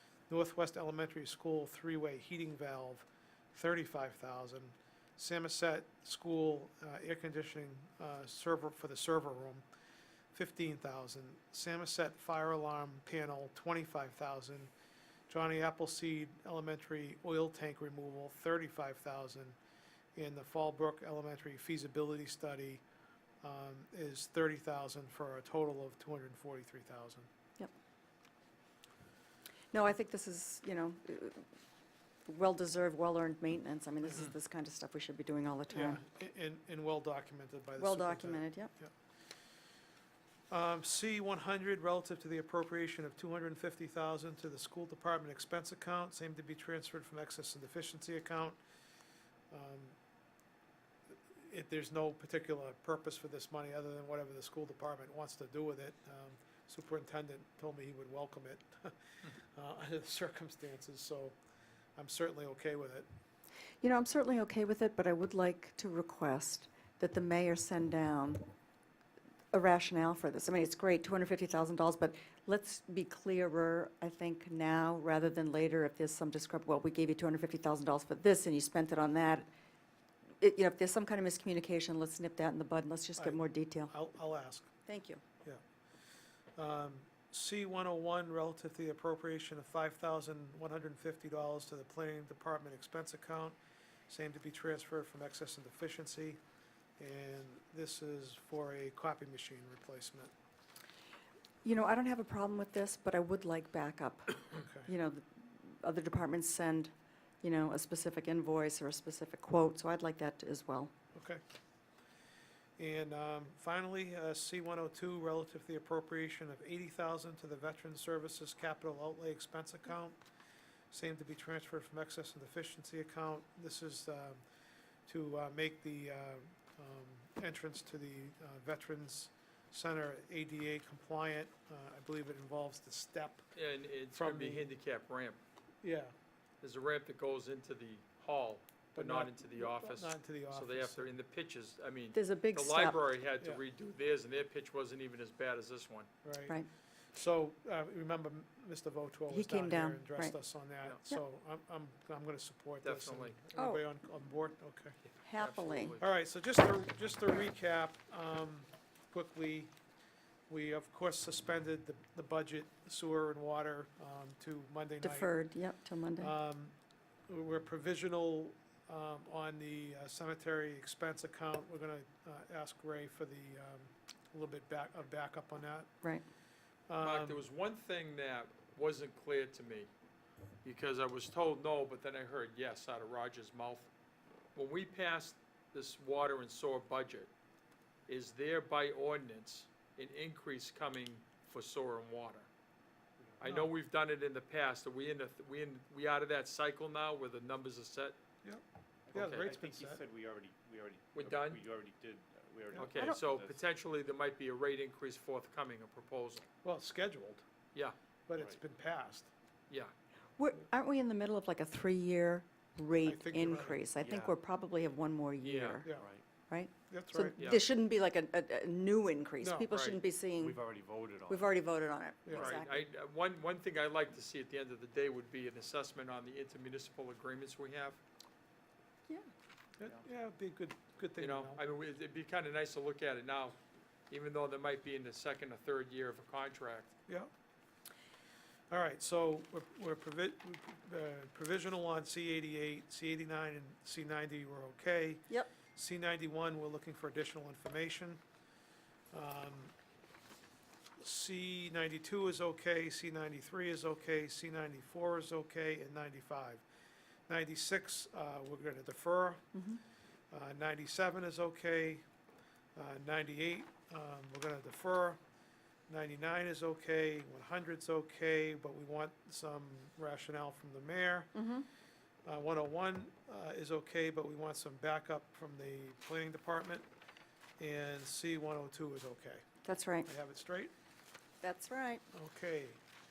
Northwest Elementary School three-way heating valve, 35,000. Samoset School uh, air conditioning uh, server, for the server room, 15,000. Samoset fire alarm panel, 25,000. Johnny Appleseed Elementary oil tank removal, 35,000. And the Fallbrook Elementary feasibility study, um, is thirty thousand for a total of two hundred and forty-three thousand. No, I think this is, you know, uh, well-deserved, well-earned maintenance. I mean, this is this kind of stuff we should be doing all the time. Um, And, and well documented by the Well superintendent. documented, yep. Um, C one hundred, relative to the appropriation of two hundred and fifty thousand to the school department expense account, same to be transferred from excess and deficiency account. Um, It, there's no particular purpose for this money, other than whatever the school department wants to do with it. Um, Superintendent told me he would welcome it, uh, under the circumstances, so I'm certainly okay with it. You know, I'm certainly okay with it, but I would like to request that the mayor send down a rationale for this. I mean, it's great, $250,000, but let's be clearer, I think, now rather than later if there's some discrep, well, we gave you $250,000 for this and you spent it on that. It- You know, if there's some kind of miscommunication, let's nip that in the bud and let's just get Right. more detail. I'll, I'll ask. Thank you. Um, C one oh one, relative to the appropriation of five thousand one hundred and fifty dollars to the planning department expense account, same to be transferred from excess and deficiency. And this is for a copy machine replacement. You know, I don't have a problem with this, but I would like backup. Okay. You know, the other departments send, you know, a specific invoice or a specific quote, so I'd like that as well. And, um, finally, uh, C one oh two, relative to the appropriation of eighty thousand to the Veteran Services Capital Outlay Expense Account, same to be transferred from excess and deficiency account. This is, um, to, uh, make the, uh, um, entrance to the uh, Veterans Center ADA compliant. Uh, I believe it involves the step. And it's gonna be From- handicap ramp. Yeah. There's a ramp that goes into the hall, but not into the office. Not into the office. So they have to, in the pitches, I mean, There's a big the step. library had to Yeah. redo theirs, and their pitch wasn't even as bad as this one. Right. Right. So, uh, remember, m- Mr. Voto He was down came here down, and addressed right. us on that, Yeah. so I'm, I'm, I'm gonna support this. and Definitely. Oh. Everybody on, on board? Okay. Happily. Absolutely. All right, so just to, just to recap, um, quickly, we of course suspended the, the budget sewer and water, um, to Monday night. Deferred, yep, till Monday. Uh, Um, we're provisional, um, on the uh, cemetery expense account. We're gonna, uh, ask Ray for the, um, a little bit back, a backup on that. Right. Mark, Um, there was one thing that wasn't clear to me, because I was told no, but then I heard yes out of Roger's mouth. When we passed this water and sewer budget, is there by ordinance an increase coming for sewer and water? I know No. we've done it in the past, are we in the, we in, we out of that cycle now where the numbers are set? Yeah, Okay. the I rate's been I think you set. said we already, we already. We're done? We already did, uh, we already. Okay, did so this. potentially there might be a rate increase forthcoming, a proposal. Well, it's scheduled. Yeah. But it's Right. been passed. Yeah, We're- Aren't we in the middle of like a three-year rate think you're right. increase? I think Yeah. we're probably have one more Yeah. year, Yeah, Right, right? that's So right. Yeah. there shouldn't be like a, a, a new increase. No, People right. shouldn't be seeing, Mm. we've already voted on it. we've already voted on it. Yeah. right. Exactly. I, I- one, one thing I'd like to see at the end of the day would be an assessment on the intermunicipal agreements we have. That- Yeah, it'd be a good, good thing You to know, know. I mean, we- it'd be kind of nice to look at it now, even though they might be in the second or third year of a contract. Yeah. All right, so we're- we're provi- uh, provisional on C eighty-eight, C eighty-nine, and C ninety were okay. Yep. C ninety-one, we're looking for additional information. Um, C ninety-two is okay, C ninety-three is okay, C ninety-four is okay, and ninety-five. Ninety-six, uh, we're gonna defer. Mhm. Uh, 97 is okay. Uh, 98, um, we're going to defer. 99 is okay, 100's okay, but we want some rationale from the mayor. Mhm. Uh, 101 uh, is okay, but we want some backup from the planning department. And C 102 is okay. That's right. I have it straight? That's right. Okay,